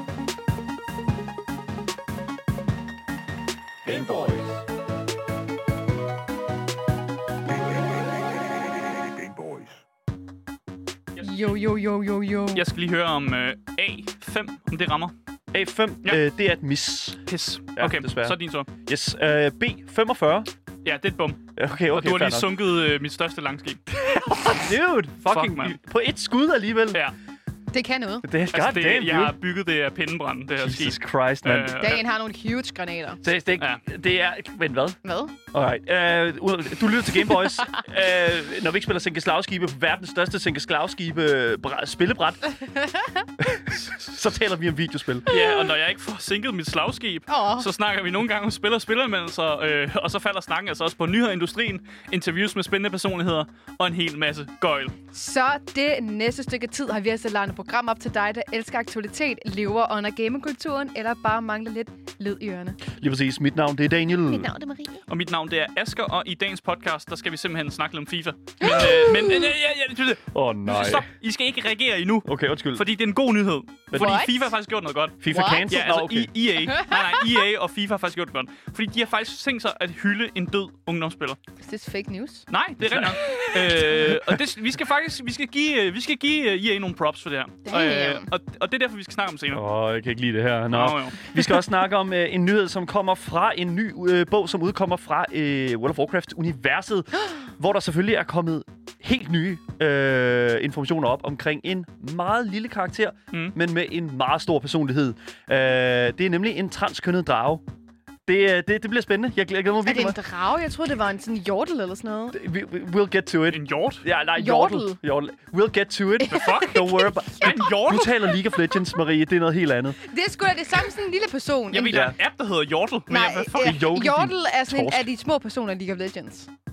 Gameboys. Jo, jo, jo, jo, jo. Jeg skal lige høre om øh, A5, om det rammer. A5, Ja. øh, det er et mis. Pis. Ja, okay, desværre. så er din tur. Yes, øh, B45. Ja, det er et bum. Okay, okay, og du har lige nok. sunket øh, mit største langskib. Dude, fucking Fuck, mand. på et skud alligevel. Ja, Det kan noget. Det er altså det, damn, jeg har bygget det af pindebrand, det her Jesus skib. Christ, man. Øh, Dagen har nogle huge granater. Så det, det, Ja. det er... Men hvad? Hvad? Alright. Uh, du lytter til Gameboys. uh, når vi ikke spiller sænkeslagskibe på verdens største sænkeslagskibe spillebræt, så taler vi om videospil. Ja, og når jeg ikke får sænket mit slagskib, Åh. så snakker vi nogle gange om spil og spilleranmeldelser, øh, og så falder snakken altså også på nyhedsindustrien, interviews med spændende personligheder og en hel masse gøjl. Så det næste stykke tid har vi altså lavet et program op til dig, der elsker aktualitet, lever under gamerkulturen, eller bare mangler lidt lyd i ørerne. Lige præcis. Mit navn, det er Daniel. Mit navn er Marie. Og mit navn det er Asker, og i dagens podcast, der skal vi simpelthen snakke lidt om FIFA. Men, øh, men øh, ja, ja, ja, Åh, oh, nej. stop, I skal ikke reagere endnu, Okay, undskyld. fordi det er en god nyhed. Fordi What? FIFA har faktisk gjort noget godt. FIFA What? cancel? Ja, altså Nå, okay. EA. Nej, nej, EA og FIFA har faktisk gjort det godt. Fordi de har faktisk tænkt sig at hylde en død ungdomsspiller. Is this fake news? Nej, det er rigtigt nok. øh, og det, vi skal faktisk vi skal give, øh, vi skal give øh, EA nogle props for det her. Damn. og, og det er derfor, vi skal snakke om senere. Åh, oh, jeg kan ikke lide det her. Nå. Nå, jo. Vi skal også snakke om øh, en nyhed, som kommer fra en ny øh, bog, som udkommer fra øh, World of Warcraft-universet, hvor der selvfølgelig er kommet helt nye øh, informationer op omkring en meget lille karakter, Mm. men med en meget stor personlighed. Øh, det er nemlig en transkønnet drage. Det, øh, det, det bliver spændende. Jeg glæder mig Er det virkelig en drage? Jeg troede, det var en sådan hjortel eller sådan noget. We, we, we'll get to it. En hjort? Ja, nej, Hjortel. Hjortel. Hjortel. We'll get to it. The fuck? Don't worry about En hjort? Nu taler League of Legends, Marie. Det er noget helt andet. Det er sgu da det samme sådan en lille person. Jeg ved, der er en app, der hedder Hjortel. Men Nej, jeg, hvad fuck? din Jodel er sådan en af de små personer i League of Legends.